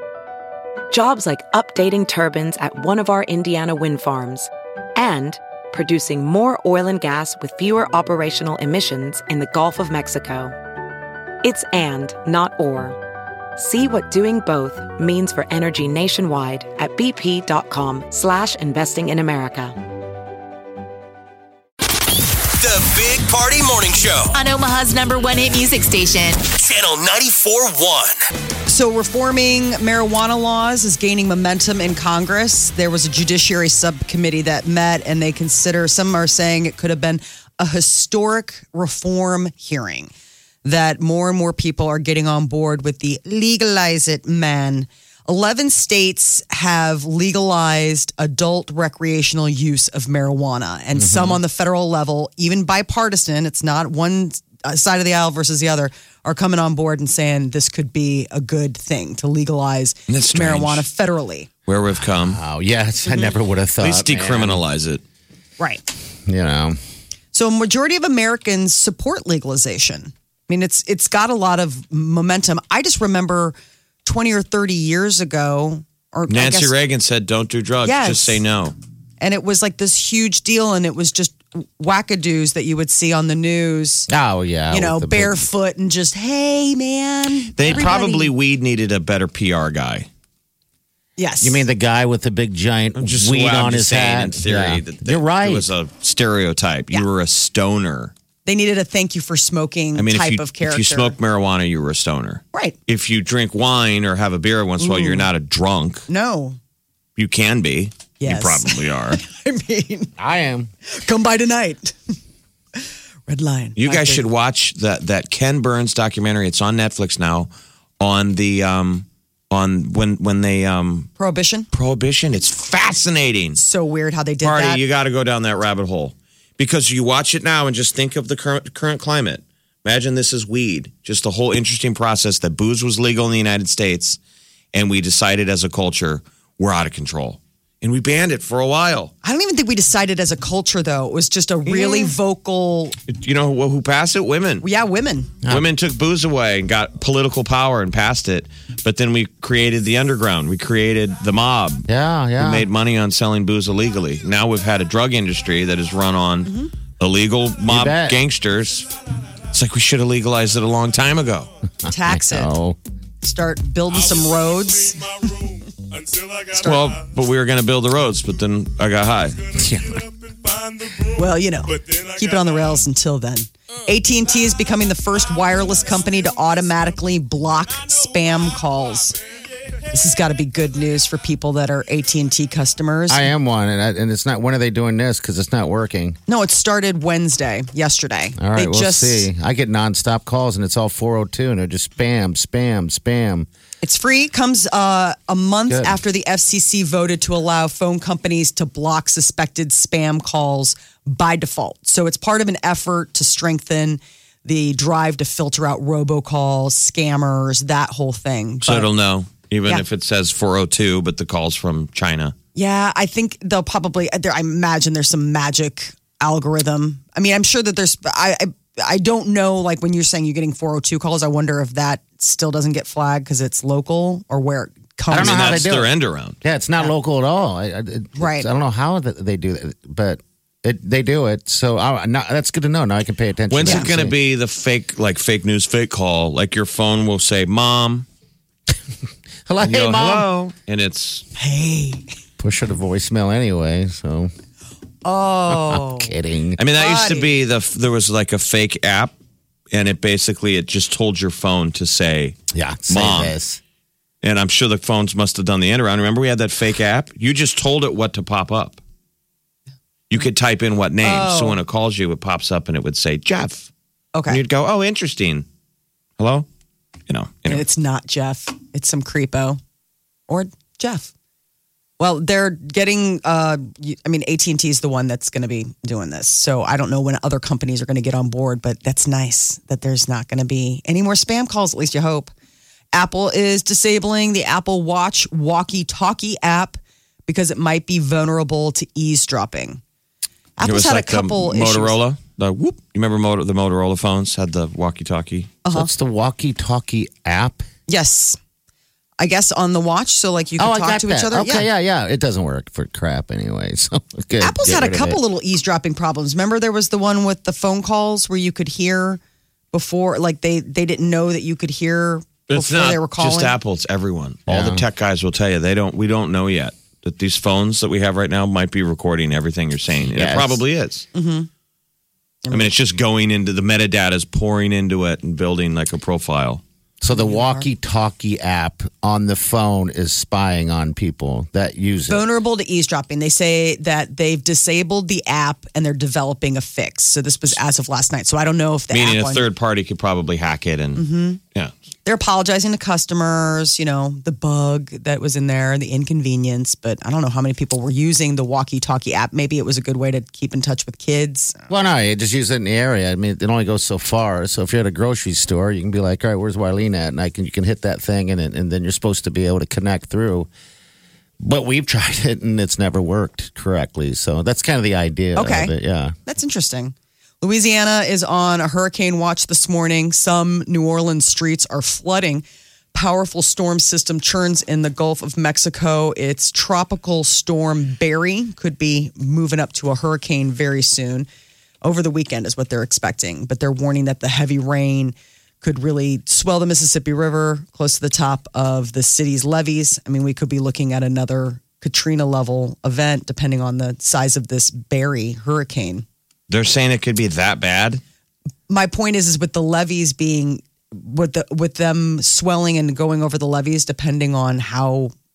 Jobs like updating turbines at one of our Indiana wind farms and producing more oil and gas with fewer operational emissions in the Gulf of Mexico. It's and, not or. See what doing both means for energy nationwide at bp.com slash investing in America. The Big Party Morning Show, on Omaha's number one hit music station. Channel 94.1. So, reforming marijuana laws is gaining momentum in Congress. There was a judiciary subcommittee that met, and they consider some are saying it could have been a historic reform hearing that more and more people are getting on board with the legalize it man. 11 states have legalized adult recreational use of marijuana, and Mm-hmm. some on the federal level, even bipartisan, it's not one uh, side of the aisle versus the other are coming on board and saying this could be a good thing to legalize Isn't that strange? marijuana federally. Where we've come. Oh, yes. I never would have thought. At least man. decriminalize it. Right. You know. So a majority of Americans support legalization. I mean, it's it's got a lot of momentum. I just remember 20 or 30 years ago or I Nancy guess- Reagan said, "Don't do drugs. Yes. Just say no." and it was like this huge deal and it was just wackadoos that you would see on the news, Oh, yeah. you with know, the big- barefoot and just, "Hey, man." They everybody." probably weed needed a better PR guy. Yes. You mean the guy with the big giant I'm just weed well, I'm on his just saying hat? In theory, Yeah. that, that You're right. It was a stereotype. Yeah. You were a stoner. they needed a thank you for smoking I mean, type if you of character. if you smoke marijuana, you were a stoner. Right. If you drink wine or have a beer once in a while, you're not a drunk. No. You can be. Yes. You probably are. I mean, I am. come by tonight. Red line. You guys Doctor- should watch that that Ken Burns documentary. It's on Netflix now. On the um on when when they um prohibition. prohibition. It's fascinating. So weird how they did Party, that. you got to go down that rabbit hole because you watch it now and just think of the current current climate. Imagine this is weed. Just the whole interesting process that booze was legal in the United States, and we decided as a culture we're out of control, and we banned it for a while. I don't even think we decided as a culture though. It was just a really vocal, You know who, who passed it? Women. yeah, women. Women took booze away and got political power and passed it. But then we created the underground. We created the mob. Yeah, yeah. who made money on selling booze illegally. Now we've had a drug industry that is run on illegal Mm-hmm. mob bet. gangsters. It's like we should have legalized it a long time ago. Tax it. oh. Start building some roads. Well, but we were going to build the roads, but then I got high. Well, you know, keep it on the rails until then. AT&T is becoming the first wireless company to automatically block spam calls. This has got to be good news for people that are AT&T customers. I am one. And, I, and it's not, when are they doing this? Because it's not working. no, it started Wednesday, yesterday. All right, they we'll just, see. I get nonstop calls and it's all 402 and they're just spam, spam, spam. It's free. Comes uh, a month Good. after the FCC voted to allow phone companies to block suspected spam calls by default. So it's part of an effort to strengthen the drive to filter out robocalls, scammers, that whole thing. So But- it'll know, even Yeah. if it says 402, but the call's from China. yeah, I think they'll probably. there- I imagine there's some magic algorithm. I mean, I'm sure that there's. I I, I don't know. Like when you're saying you're getting 402 calls, I wonder if that still doesn't get flagged because it's local or where it comes. don't know And how they that's do their it. end around. Yeah, it's not local at all. I, I, it- Right. I don't know how th- they do that, but it, they do it. So I, now, that's good to know. Now I can pay attention. When's Yeah. it going to be the fake, like fake news, fake call? Like your phone will say, Mom. Hello, and you hey, go, mom. Hello. And it's Hey. Push her to voicemail anyway. So Oh. kidding. I mean, that used to be the there was like a fake app, and it basically it just told your phone to say. Yeah, say Mom. this. And I'm sure the phones must have done the end around. Remember, we had that fake app. You just told it what to pop up. You could type in what name, so Oh. when it calls you, it pops up and it would say Jeff, Okay. and you'd go, "Oh, interesting. Hello." You know, And anyway. it's not Jeff. It's some creepo or Jeff. Well, they're getting. Uh, you- I mean, AT and T is the one that's going to be doing this. So I don't know when other companies are going to get on board, but that's nice that there's not going to be any more spam calls. At least you hope. Apple is disabling the Apple Watch walkie-talkie app because it might be vulnerable to eavesdropping. it Apple's was had a like couple the issues. Motorola The whoop. You remember motor, the Motorola phones had the walkie-talkie? So Uh-huh. it's the walkie-talkie app. Yes. I guess on the watch, so like you can oh, I talk got to that. each other. Okay, yeah. yeah, It doesn't work for crap anyway. So good. Apple's Get had a rid of couple it. little eavesdropping problems. Remember, there was the one with the phone calls where you could hear before, like they they didn't know that you could hear It's before not they were calling. just Apple. It's everyone. All the tech guys will tell you they don't. We don't know yet that these phones that we have right now might be recording everything you're saying. And Yes. It probably is. Mm-hmm. I mean, it's just going into the metadata is pouring into it and building like a profile. So the walkie-talkie app on the phone is spying on people that use it. Vulnerable to eavesdropping. They say that they've disabled the app and they're developing a fix. So this was as of last night. So I don't know if the Meaning app a one- Mm-hmm. third party could probably hack it and yeah. they're apologizing to customers, you know, the bug that was in there, the inconvenience, but I don't know how many people were using the walkie-talkie app. Maybe it was a good way to keep in touch with kids. Well, no, you just use it in the area. I mean, it only goes so far. So if you're at a grocery store, you can be like, all right, where's Wileen at? And I can you can hit that thing, and it, and then you're supposed to be able to connect through. But we've tried it, and it's never worked correctly. So that's kind of the idea. Okay. Of it. Yeah. That's interesting. Louisiana is on a hurricane watch this morning. Some New Orleans streets are flooding. Powerful storm system churns in the Gulf of Mexico. It's tropical storm Barry could be moving up to a hurricane very soon. Over the weekend is what they're expecting, but they're warning that the heavy rain could really swell the Mississippi River close to the top of the city's levees. I mean, we could be looking at another Katrina level event depending on the size of this Barry hurricane They're saying it could be that bad. my point is is with the levees being with the with them swelling and going over the levees depending on how